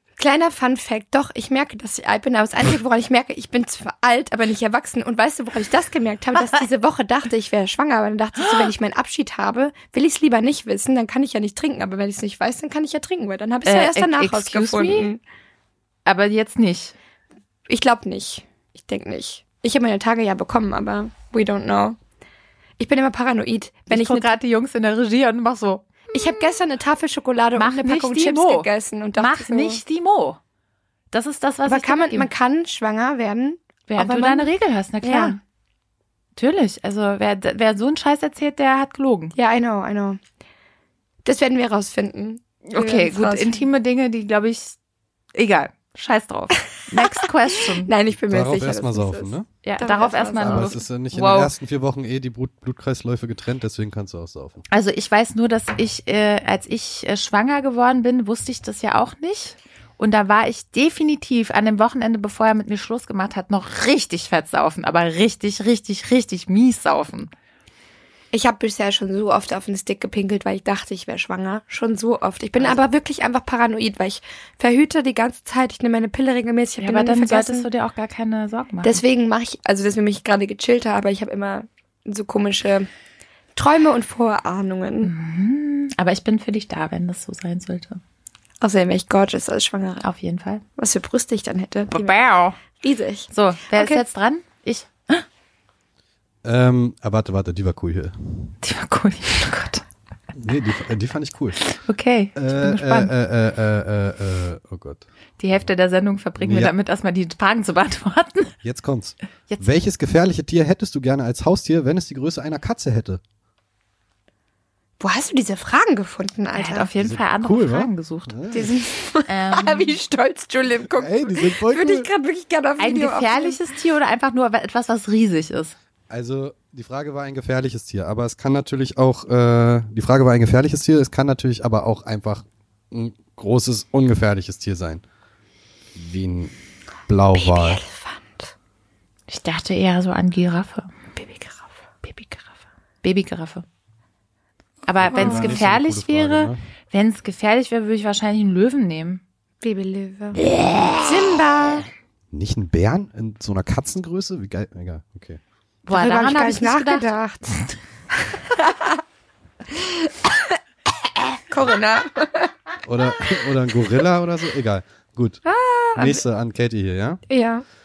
Kleiner Fun Fact, doch, ich merke, dass ich alt bin, aber das Einzige, woran ich merke, ich bin zwar alt, aber nicht erwachsen. Und weißt du, woran ich das gemerkt habe? Dass ich diese Woche dachte, ich wäre schwanger, aber dann dachte ich so, wenn ich meinen Abschied habe, will ich es lieber nicht wissen, dann kann ich ja nicht trinken. Aber wenn ich es nicht weiß, dann kann ich ja trinken, weil dann habe ich es ja Äh, erst danach excuse rausgefunden. Aber jetzt nicht. Ich glaube nicht. Ich denke nicht. Ich habe meine Tage ja bekommen, aber we don't know. Ich bin immer paranoid. Wenn ich, guck ich, gerade die Jungs in der Regie und mach so. ich habe gestern eine Tafel Schokolade Mach und eine nicht Packung die Chips Mo. gegessen und dachte Mach so, nicht die Mo. Das ist das, was Aber ich kann man, dir man mitgeben- kann schwanger werden. Während du auch wenn man- deine Regel hast, na klar. Ja. Natürlich. Also wer, wer so einen Scheiß erzählt, der hat gelogen. Ja, I know, I know. Das werden wir rausfinden. Wir Okay, werden's gut. rausfinden. Intime Dinge, die glaube ich, egal. Scheiß drauf. Next question. Nein, ich bin mir Darauf sicher. erstmal dass das saufen, ist. ne? ja, Darf darauf ich erst mal erstmal sagen? Aber nur. es ist ja nicht in Wow. den ersten vier Wochen eh die Blut Blutkreisläufe getrennt, deswegen kannst du auch saufen. Also ich weiß nur, dass ich, äh, als ich äh, schwanger geworden bin, wusste ich das ja auch nicht. Und da war ich definitiv an dem Wochenende, bevor er mit mir Schluss gemacht hat, noch richtig fett saufen. Aber richtig, richtig, richtig mies saufen. Ich habe bisher schon so oft auf den Stick gepinkelt, weil ich dachte, ich wäre schwanger. Schon so oft. Ich Also bin aber wirklich einfach paranoid, weil ich verhüte die ganze Zeit. Ich nehme meine Pille regelmäßig. Ich Ja, hab aber die nie dann vergessen. solltest du dir auch gar keine Sorgen machen. Deswegen mache ich, also deswegen bin ich gerade gechillter, aber ich habe immer so komische Träume und Vorahnungen. Mhm. aber ich bin für dich da, wenn das so sein sollte. Außerdem wäre ich gorgeous als Schwangere. Auf jeden Fall. Was für Brüste ich dann hätte. Die wären Wow. Riesig. So, wer Okay. ist jetzt dran? Ich. Ähm, aber warte, warte, die war cool hier. Die war cool. Oh Gott. Nee, die, äh, die fand ich cool. Okay, ich Äh, bin gespannt. Äh, äh, äh, äh, äh, oh Gott. die Hälfte der Sendung verbringen wir Ja. damit, erstmal die Fragen zu beantworten. Jetzt kommt's. Jetzt. Welches gefährliche Tier hättest du gerne als Haustier, wenn es die Größe einer Katze hätte? Wo hast du diese Fragen gefunden, Er hat Alter? halt auf jeden sind Fall andere cool, wa? Fragen gesucht. Die sind Ähm, Ah, wie stolz Julian guckt. Ey, die sind voll Würde cool. ich gerade wirklich gerne auf ein Video gefährliches Tier oder einfach nur etwas, was riesig ist? Also, die Frage war ein gefährliches Tier, aber es kann natürlich auch, äh, die Frage war ein gefährliches Tier, es kann natürlich aber auch einfach ein großes, ungefährliches Tier sein. Wie ein Blauwal. Elefant. Ich dachte eher so an Giraffe. Babygiraffe. Babygiraffe. Babygiraffe. Aber wenn es nicht so eine gefährlich coole Frage, wäre, ne? wenn es gefährlich wäre, würde ich wahrscheinlich einen Löwen nehmen. Babylöwe. Simba. Nicht ein Bären in so einer Katzengröße? Wie geil, egal, okay. Boah, Darüber daran hab habe ich nicht gedacht. Corinna. Oder, oder ein Gorilla oder so, egal. Gut. Ah, Nächste an Katie hier, ja? Ja.